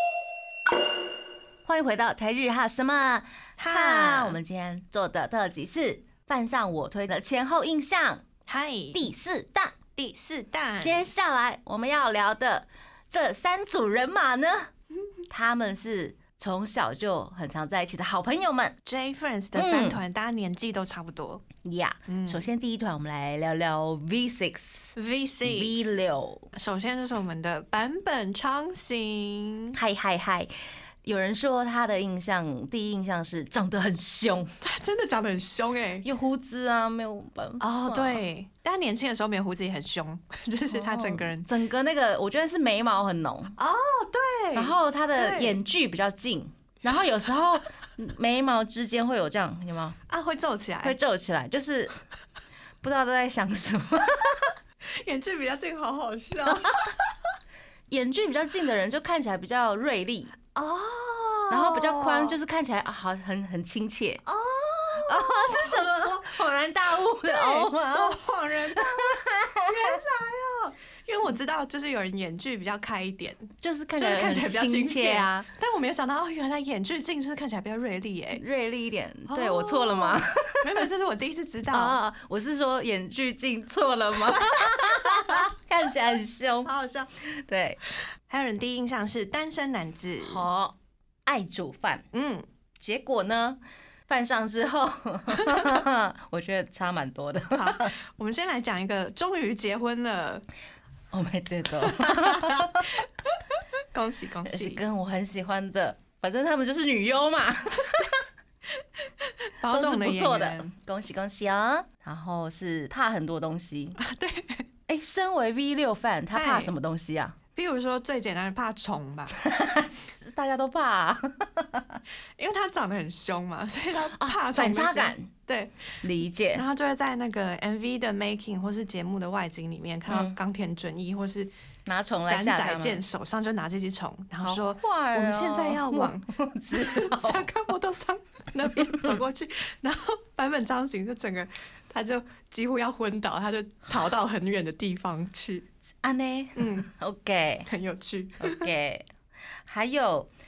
欢迎回到台日哈什么哈？哈我们今天做的特辑是犯上我推的前后印象嗨，第第四大。第四弹，接下来我们要聊的这三组人马 呢，他们是从小就很常在一起的好朋友们 J Friends 的嗯三团，大家年纪都差不多。呀。嗯首先第一团，我们来聊聊 V six、 V V C，六，首先就是我们的版本昌行，嗨嗨嗨！有人说他的印象，第一印象是长得很凶，他 真的长得很凶哎、有胡子啊，没有办法。哦，对，但他年轻的时候没有胡子也很凶， 就是他整个人。整个那个，我觉得是眉毛很浓，对然后他的对眼距比较近，然后有时候 眉毛之间会有这样，有没有？啊会皱起会来，皱起来，就是不知道都在想什么。 眼距比较近，好好笑眼距比较近的人就看起来比较锐利，哦。然后比较宽，就是是看起来啊好很很亲切。哦，是什么恍然大悟的哦吗？我恍然大悟，原来哦，因为我知道就是有人眼距比较开一点，就是看就起是来看起来比较很亲亲切啊，，但我没有想到哦，原来眼距近就是看起来比较锐利 哎，锐利一点。对我错了吗？没有，没有这是我第一次知道。啊，我是说眼距近错了吗？ 看起来很凶。好好笑，对，还有人第一印象是单身男子，好爱煮饭，嗯，结果呢？犯上之后， 我觉得差蛮多的。 好，我们先来讲一个终于结婚了，我没对头。恭喜恭呃是喜！跟我很喜欢的，反正他们就是女优嘛，保都是总不演错的员，，恭喜恭喜啊！然后是怕很多东 西，啊对，哎，身为 V 六范，他怕嗨什么东西啊？比如说最简单的怕虫吧，大家都怕啊因为他长得很凶嘛，所以他怕虫反不行差感，对，理解然后就会在那个 MV 的 making 或是节目的外景里面看到嗯冈田准一或是拿虫来三吓他宅们健。手上就拿这只虫，然后好说坏哦我们现在要 往我知道三冈摩多桑那边走过去， 然后坂本昌行就整个他就几乎要昏倒，他就逃到很远的地方去，安呢嗯， ，OK 很有 趣。 OK，还有